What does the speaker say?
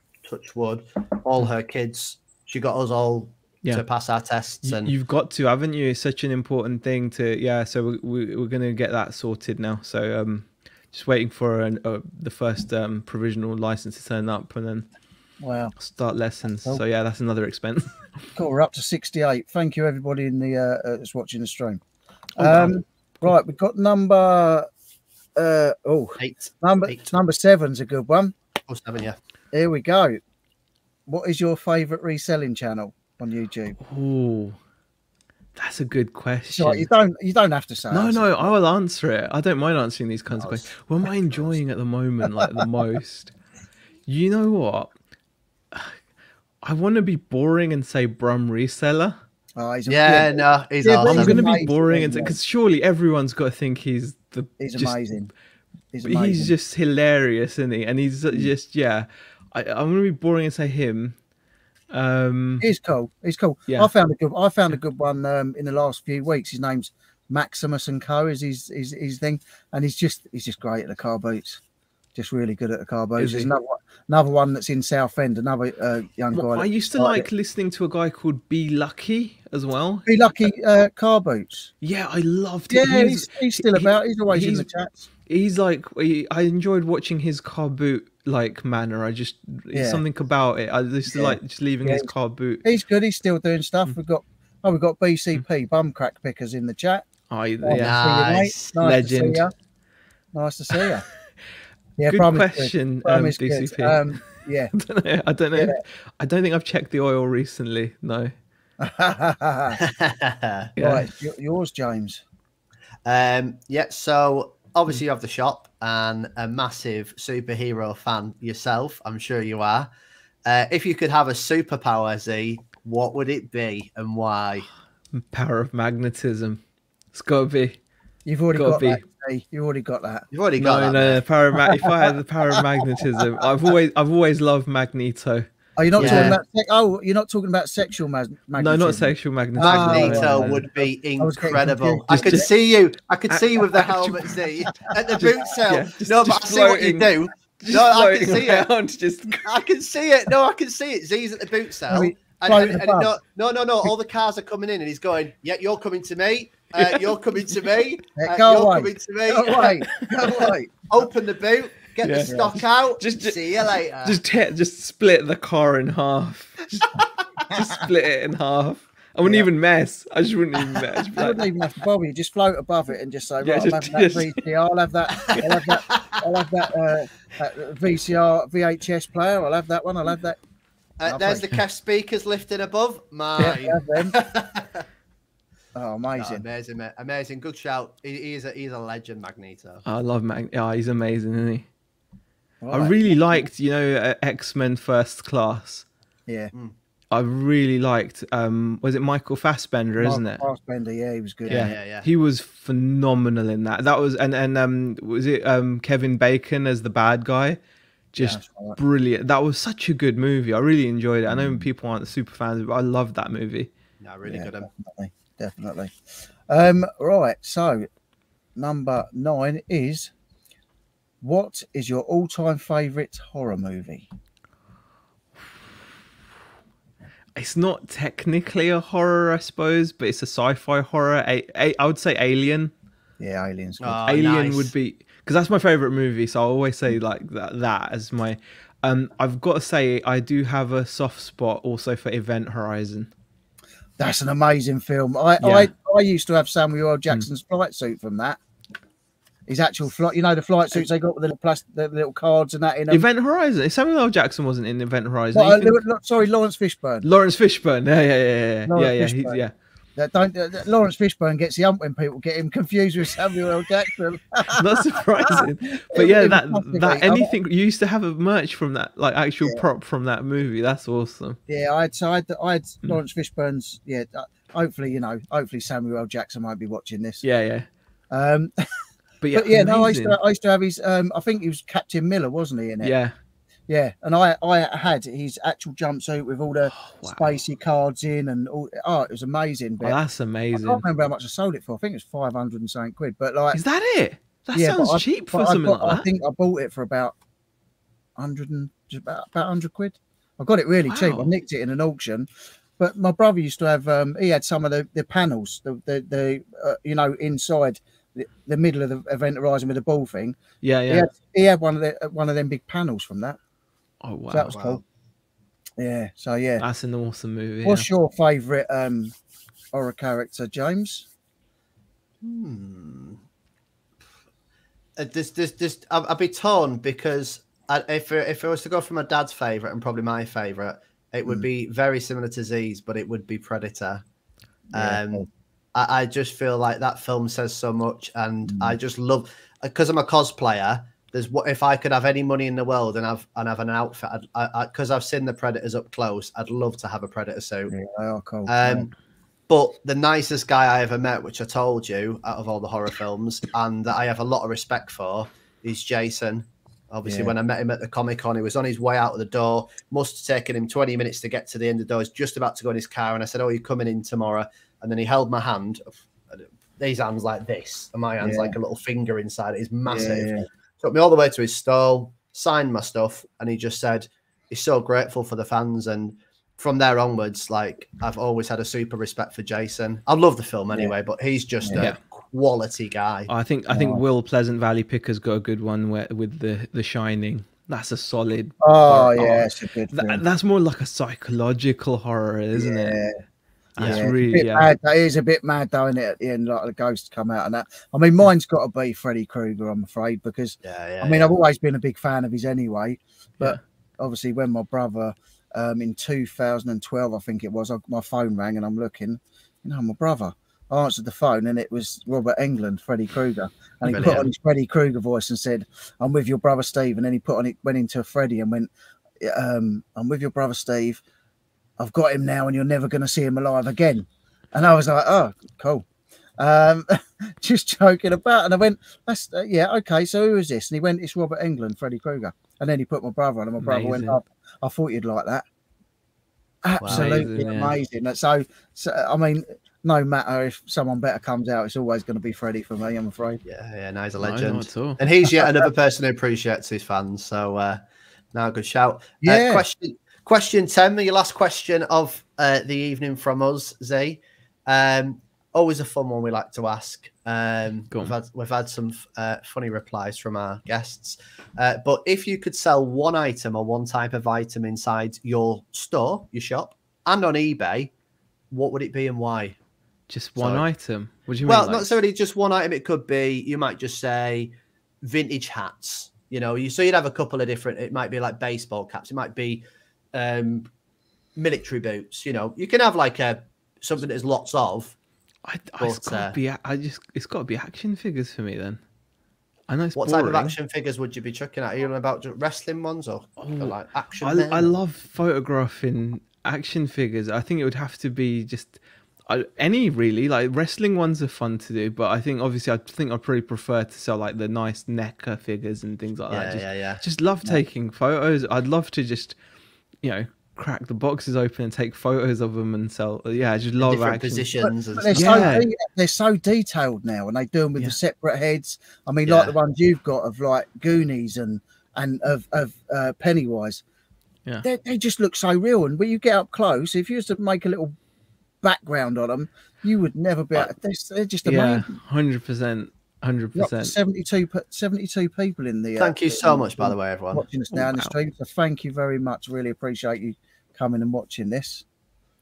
touch wood. All her kids, she got us all Yeah. to pass our tests, You, and you've got to, haven't you? It's such an important thing to. Yeah. So we, we, we're going to get that sorted now. So um, just waiting for an, uh, the first um provisional license to turn up and then Wow. start lessons. Cool. So yeah, that's another expense. Cool. We're up to 68. Thank you, everybody in the uh, uh, that's watching the stream. Oh, wow. Um, right, we've got number. Uh, oh, eight, number Eight. number seven's a good one. oh, seven, yeah. Here we go. What is your favourite reselling channel on YouTube? Oh, that's a good question. So you don't you don't have to say. No, it. no, I will answer it. I don't mind answering these kinds of questions. What am I enjoying at the moment, like the most? You know what? I want to be boring and say Brum reseller. Oh, he's a, Yeah, no, he's Yeah, but I'm going to be boring and isn't because surely everyone's got to think he's the. he's just- amazing. He's amazing. He's just hilarious, isn't he? And he's mm. just yeah. I, I'm going to be boring and say him. Um, He's cool. He's cool. Yeah. I found a good. I found a good one um, in the last few weeks. His name's Maximus and Co. Is his his, his thing, and he's just he's just great at the car boots. Just really good at the car boots. There's another one, another one that's in Southend. Another uh, young guy. I used to like listening to a guy called Be Lucky as well. Be lucky uh, car boots. Yeah, I loved it. Was- he's, he's still he- about. He's always in the chats. he's like I enjoyed watching his car boot like manner. I just Yeah. something about it. I just Yeah. like just leaving Yeah, his car boot. He's good. He's still doing stuff. Mm. We've got oh, we've got BCP bum crack pickers in the chat. I Nice yeah. to see you. Nice. Nice Legend. To see ya. Nice to see you. Yeah, Good Brum question, Brum um, is good. Um, yeah. I don't know. I don't know. I don't think I've checked the oil recently. No. right, Yeah. y- yours, James. um, yeah, so obviously you have the shop and a massive superhero fan yourself. I'm sure you are. Uh, if you could have a superpower, Z, what would it be and why? Power of magnetism. It's got to be. You've already Gotta got that. You've already got that. You've already got No, that. no, no. Power of ma- if I had the power of magnetism, I've always, I've always loved Magneto. Oh, you're not Yeah. talking about. Sec- oh, you're not talking about sexual mag- No, not sexual magnetism. Magneto Oh, no, no. would be I was getting incredible. confused. I could just- see you. I could see you with the Actual- helmet, Z, at the boot sale. yeah, just- no, but just I see what you do. Just No, I can floating see it. Just I can see it. No, I can see it. Z's at the boot sale. and, and- and no, no, no, no. All the cars are coming in, and he's going, "Yeah, you're coming to me. Uh, you're coming to me. Uh, go you're away. coming to me. Go away. Go away. Open the boot. Get Yeah. the stock out. Just- just- see you later. just te- just split the car in half. Just, just split it in half. I wouldn't Yeah. even mess. I just wouldn't even mess. Just be You wouldn't even have to bother. You just float above it and just say, Yeah, just- I'm having that just- VCR. I'll have that. I'll have that. I'll have that, uh, that VCR VHS player. I'll have that one. I'll have that. uh, there's the cash speakers lifting above. Mine. Yeah, I'll them. Oh, Oh, amazing. amazing. Amazing. Good shout. He, he's a he's a legend, Magneto. I love Magneto. Yeah, he's amazing, isn't he? I Right. really liked, you know, uh, X Men First Class. Yeah. I really liked. Um, was it Michael Fassbender? Isn't it? Fassbender, yeah, he was good. Yeah, yeah, yeah. He was phenomenal in that. That was and and um was it um Kevin Bacon as the bad guy? Just That's right. brilliant. That was such a good movie. I really enjoyed it. I know people aren't super fans, but I loved that movie. No, really Yeah, good. Um, definitely, definitely. Um, right. So, number nine is what is your all-time favorite horror movie? It's not technically a horror, I suppose, but it's a sci-fi horror. A, a, I would say Alien. Yeah, Aliens. good. oh, Alien nice. would be because that's my favorite movie. So I always say like that, that as my. Um, I've got to say I do have a soft spot also for Event Horizon. That's an amazing film. I, Yeah. I I used to have Samuel L. Jackson's flight suit from that. His actual flight, you know, the flight suits they got with the little plastic, the little cards and that in them. Event Horizon. Samuel L. Jackson wasn't in Event Horizon. Well, uh, Lu- sorry, Laurence Fishburne. Laurence Fishburne. Yeah, yeah, yeah, yeah, yeah, Laurence yeah. He's, yeah. That don't uh, that Laurence Fishburne gets the ump when people get him confused with Samuel L. Jackson. Not surprising, but yeah, that that anything you used to have a merch from that, like actual Yeah. prop from that movie. That's awesome. Yeah, I had so I had, I had Hmm. Laurence Fishburne's. Yeah, uh, hopefully you know, hopefully Samuel L. Jackson might be watching this. Yeah, yeah. Um, But yeah, but yeah, no, I used to I used to have his. Um, I think he was Captain Miller, wasn't he? In it. yeah, Yeah, and I I had his actual jumpsuit with all the Oh, wow. spacey cards in and all. Oh, it was amazing. Oh, that's amazing. I can't remember how much I sold it for. I think it was five hundred and something quid. But like, Is that it? That yeah, but sounds I- cheap for but I something got- like I that. think I bought it for about hundred and about about hundred quid. I got it really cheap. I nicked it in an auction. But my brother used to have. Um, he had some of the, the panels, the the, the uh, you know inside the, the middle of the event horizon with the ball thing. Yeah, He, yeah. had, he had one of the one of them big panels from that. Oh wow, So that was Wow. cool. Yeah. So yeah. that's an awesome movie. What's your favourite um horror character, James? Hmm. Uh, this, this, this. I'd, I'd be torn because I, if I- if I was to go for my dad's favorite and probably my favorite, it would Hmm. be very similar to Z's, but it would be Predator. Yeah, um, cool. I, I just feel like that film says so much, and Mm. I just love because I'm a cosplayer. There's what if I could have any money in the world and have and have an outfit, because I, because I've seen the Predators up close. I'd love to have a Predator suit. Yeah, cool. Um, but the nicest guy I ever met, which I told you out of all the horror films, and that I have a lot of respect for, is Jason. Obviously, Yeah. when I met him at the Comic Con, he was on his way out of the door. Must have taken him 20 minutes to get to the end of the door. He's just about to go in his car. And I said, Oh, you're coming in tomorrow. And then he held my hand. These hands like this, and my hands Yeah. like a little finger inside it. It's massive. yeah. Took me all the way to his stall, signed my stuff, and he just said he's so grateful for the fans. And from there onwards, like I've always had a super respect for Jason. I love the film anyway, but he's just Yeah. a quality guy. I think I think. Will Pleasant Valley Picker's got a good one where, with the The Shining. That's a solid. Oh horror. yeah, it's a good That, that's more like a psychological horror, isn't it? That's yeah, really it's a bit yeah. mad. That is a bit mad, though, isn't it? At the end, like the ghosts come out and that. I mean, mine's got to be Freddy Krueger, I'm afraid, because Yeah, yeah. I mean. I've always been a big fan of his anyway. But obviously, when my brother um, in 2012, I think it was, I, my phone rang and I'm looking, you know, my brother. I answered the phone and it was Robert Englund, Freddy Krueger, and he put on his Freddy Krueger voice and said, "I'm with your brother Steve," and then he put on it, went into a Freddy and went, um, "I'm with your brother Steve. I've got him now, and you're never going to see him alive again." And I was like, "Oh, cool." Um, just joking about, and I went, "That's uh, yeah, okay." So who is this? And he went, "It's Robert Englund, Freddy Krueger." And then he put my brother on, and my brother went, "Up." I thought you'd like that. Absolutely Amazing, yeah. amazing. So, so, I mean, no matter if someone better comes out, it's always going to be Freddie for me. I'm afraid. yeah, yeah, no, he's a No, not legend. at all. and he's yet another person who appreciates his fans. So uh now good shout. Yeah. Uh, question question 10, your last question of uh, the evening from us, Z. Um always a fun one we like to ask. Um we've had we've had some uh, funny replies from our guests. Uh, but if you could sell one item or one type of item inside your store, your shop, and on eBay, what would it be and why? Just one So- item. What do you Well, mean? not like- necessarily just one item. It could be you might just say vintage hats. You know, you so you'd have a couple of different. It might be like baseball caps. It might be um, military boots. You know, you can have like a something there's lots of. I, I, but, uh, be. I just. It's got to be action figures for me then. I know it's What boring. type of action figures would you be chucking at? Are you on about just wrestling ones or, or Oh, like action? I, I love photographing action figures. I think it would have to be just I, any really like wrestling ones are fun to do, but I think obviously I think I probably prefer to sell like the nice NECA figures and things like that. Yeah, Just, yeah, yeah. just love taking photos. I'd love to just you know crack the boxes open and take photos of them and sell. Yeah, I just love Different action. positions and But they're. Yeah. so they're so detailed now, and they do them with Yeah. the separate heads. I mean, like the ones you've got of like Goonies and and of of uh, Pennywise. Yeah. they, they just look so real. And when you get up close, if you was to make a little background on them, you would never be. Able, they're, they're just Yeah, hundred percent, hundred percent. 72, 72 people in the. uh, Thank you so much, by the way, everyone. watching us now in the Wow. stream. So thank you very much. Really appreciate you coming and watching this.